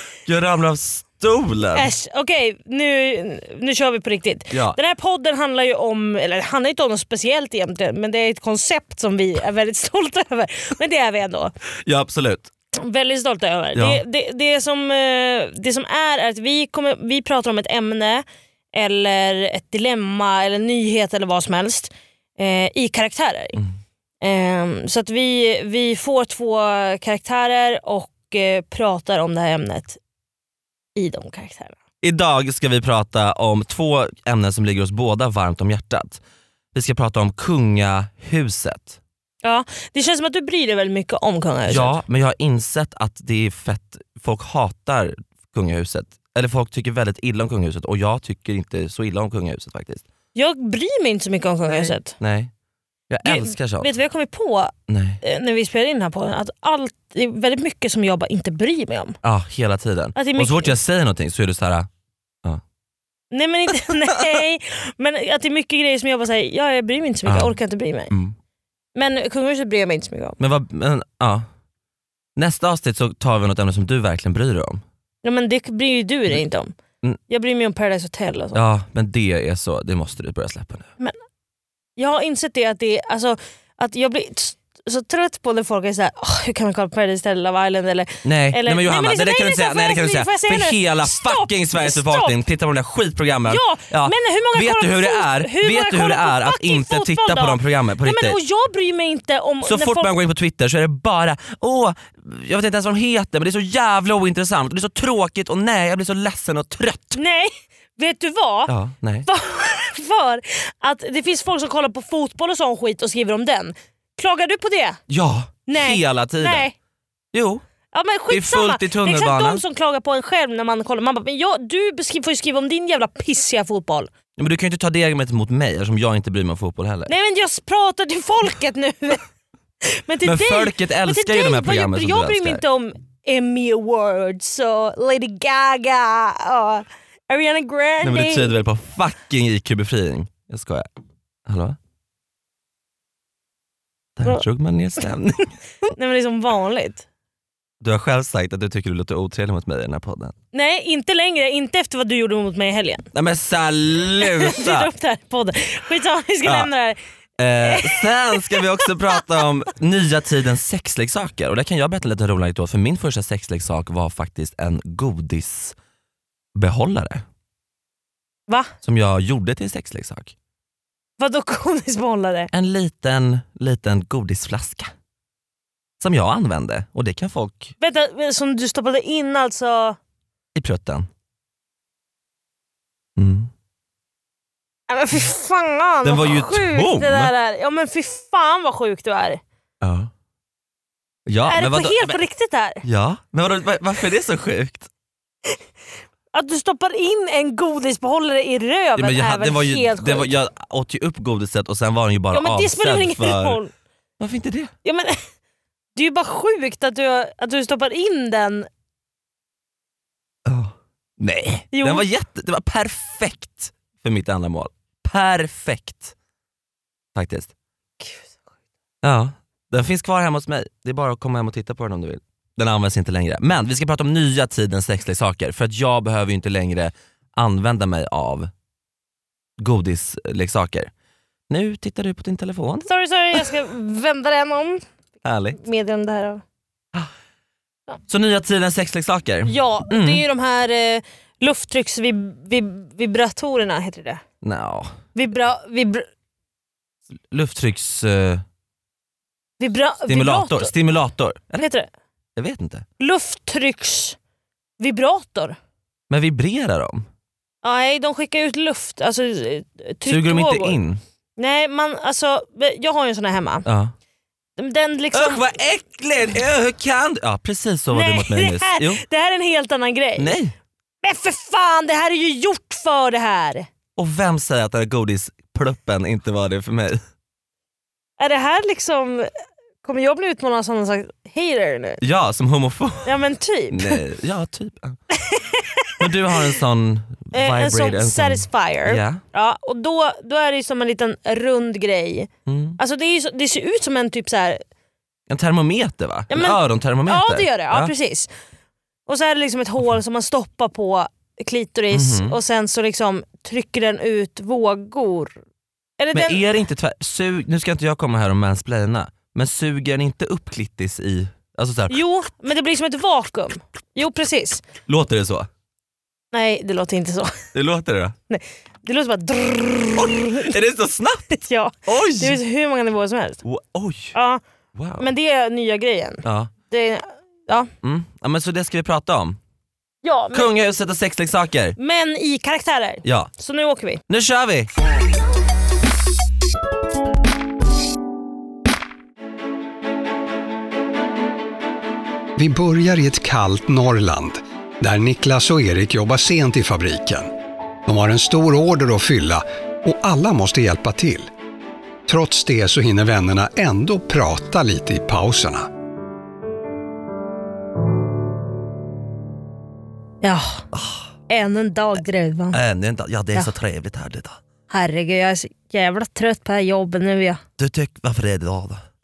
Jag ramlar av stolen. Äsch, okej nu, nu kör vi på riktigt. Ja. Den här podden handlar ju om, eller det handlar inte om något speciellt egentligen men det är ett koncept som vi är väldigt stolta över. Men det är vi ändå. Ja absolut. Väldigt stolta över. Ja. Det, det, det, som, eh, det som är är att vi, kommer, vi pratar om ett ämne eller ett dilemma eller en nyhet eller vad som helst eh, i karaktärer. Mm. Eh, så att vi, vi får två karaktärer och eh, pratar om det här ämnet i de karaktärerna. Idag ska vi prata om två ämnen som ligger oss båda varmt om hjärtat. Vi ska prata om kungahuset. Ja, det känns som att du bryr dig väldigt mycket om kungahuset. Ja, men jag har insett att det är fett, folk hatar kungahuset. Eller folk tycker väldigt illa om kungahuset och jag tycker inte så illa om kungahuset faktiskt. Jag bryr mig inte så mycket om kungahuset. Nej. Jag Du, älskar sånt. Vet du vad jag kommit på Nej. eh, när vi spelade in den här podden? Att allt, det är väldigt mycket som jag bara inte bryr mig om. Ja, hela tiden. Att Alltså, det är Och mycket- så fort jag säger någonting så är det så här. Nej men inte, nej. Men att det är mycket grejer som jag bara säger, ja jag bryr mig inte så mycket, Ja. jag orkar inte bry mig. Mm. Men kungahuset bryr jag mig inte så mycket om. Men vad, men, ja. Nästa avsnitt så tar vi något ämne som du verkligen bryr dig om. Ja, men det bryr ju du dig inte om. Mm. Jag bryr mig om Paradise Hotel och så. Ja, men det är så, det måste du börja släppa nu. Jag har insett det att, det, alltså, att jag blir t- så trött på när folk är såhär, "Åh, hur kan man kolla på Paradise Hotel Love Island eller Nej, Eller- nej men Nej, Johanna, men liksom, det där kan du nej, inte säga. liksom, Nej, det kan du får säga. jag- får jag säga För nu? hela Stopp! fucking Sveriges Stopp! befolkning tittar på de där skitprogrammen. Ja, men hur många Vet kollar du på hur det fot- är, hur många vet du hur det kollar är på att fucking inte fotboll titta då? på de programmen på Nej, men, riktigt? och jag bryr mig inte om Så när fort folk... man går in på Twitter så är det bara åh, jag vet inte ens vad de heter men det är så jävla ointressant och det är så tråkigt och nej jag blir så ledsen och trött. Nej, vet du vad? Ja, nej. För att det finns folk som kollar på fotboll och sån skit och skriver om den. Klagar du på det? Ja, Nej. hela tiden. Nej. Jo, Ja men är skitsamma. fullt i det är exakt tunnelbanan. de som klagar på en själv när man kollar. Man bara, men jag, du beskri- får ju skriva om din jävla pissiga fotboll. men du kan ju inte ta det argumentet mot mig eftersom jag inte bryr mig om fotboll heller. Nej men jag pratar till folket nu. men till Men dig, folket men till älskar ju dig, de vad här jag- programmen som Jag du bryr mig älskar. inte om Emmy Awards och Lady Gaga och Ariana Grande. Nej, men det tyder väl på fucking IQ-befrining. Jag skojar. Hallå? Där Bra. drog man ner stämningen. Nej, men det är som vanligt. Du har själv sagt att du tycker du låter otrevlig mot mig i den här podden. Nej inte längre, inte efter vad du gjorde mot mig i helgen. Nej men Vi drar sluta! upp det här i podden. Skitsamma vi ska Ja. lämna det här. eh, sen ska vi också prata om nya tidens sexleksaker. Och där kan jag berätta lite rolig anekdot. För min första sexleksak var faktiskt en godisbehållare. Va? Som jag gjorde till sexleksak. Vadå godisbehållare? En liten, liten godisflaska. Som jag använde och det kan folk Vänta, eh, som du stoppade in alltså? i prutten. Mm. Ja, men fy fan Den vad var ju sjukt tom. det där är. Ja men fy fan vad sjuk du är. Ja. Ja, är det men på vadå, helt på men, riktigt där? ja, men vadå, va- varför är det så sjukt? Att du stoppar in en godisbehållare i röven Ja, men jag, är hade- väl den var ju, helt den var, sjukt? jag åt ju upp godiset och sen var den ju bara Ja men det spelar väl avsedd ingen för... roll? Varför inte det? Ja, men, det är ju bara sjukt att du, att du stoppar in den. Nej, Jo. den var jätte, det var perfekt för mitt ändamål. Perfekt. Faktiskt. Ja, den finns kvar hemma hos mig. Det är bara att komma hem och titta på den om du vill. Den används inte längre. Men vi ska prata om nya tidens sexleksaker för att jag behöver ju inte längre använda mig av godisleksaker. Nu tittar du på din telefon. Sorry sorry jag ska vända den om. Härligt. Meddelande här. av- Så nya tidens sexleksaker? Ja Mm. det är ju de här eh, lufttrycksvibratorerna heter det. Nja, Vibra, vibra, lufttrycks... eh, vibra, stimulator. vibrator. Stimulator. Eller? Heter det? Jag vet inte. Lufttrycksvibrator. Men vibrerar de? Nej, de skickar ut luft. Alltså, eh, Suger de inte tryckvågor. in? Nej, man, alltså, jag har ju en sån här hemma. Ja. Den liksom, Usch vad äckligt! Öh, hur kan du? Ja precis så var du Nej, mot mig nyss. det här- Jo. det här är en helt annan grej. Nej. Men för fan, det här är ju gjort för det här! Och vem säger att den här godispluppen inte var det för mig? Är det här liksom... Kommer jag bli utmanad som någon slags hater nu? Ja, som homofob? Ja men typ. Nej, ja typ. Ja. Men du har en sån Eh, vibrator? en sån satisfier. Ja. Ja, och då, då är det ju som en liten rund grej. Mm. Alltså det, är ju så, det ser ut som en typ så här En termometer va? Ja, En men- örontermometer? Ja det gör det, ja, precis. Och så är det liksom ett hål som man stoppar på klitoris Mhm. och sen så liksom trycker den ut vågor. Eller Men den, är det inte tvär, sug, nu ska inte jag komma här och mansplaina, men suger den inte upp klittis i, alltså så här, Jo men det blir som ett vakuum. Jo precis. låter det så? Nej det låter inte så. Det låter det då? Det låter bara drrrr. Är det så snabbt? Ja. Det Oj! finns hur många nivåer som helst. Wo- Oj! Ja, Wow. men det är nya grejen. Ja. Det, ja. Mm. ja men så det ska vi prata om. Ja, men, Kungahuset och sexleksaker. men i karaktärer. Ja, Så nu åker vi. nu kör vi! Vi börjar i ett kallt Norrland, där Niklas och Erik jobbar sent i fabriken. De har en stor order att fylla och alla måste hjälpa till. Trots det så hinner vännerna ändå prata lite i pauserna. Ja. Ännu en dag gruvan. Äh, nej, inte- ja det är Ja. så trevligt här idag. Herregud jag är så jävla trött på det här jobbet nu. Jag. Du tycker, varför är det idag då?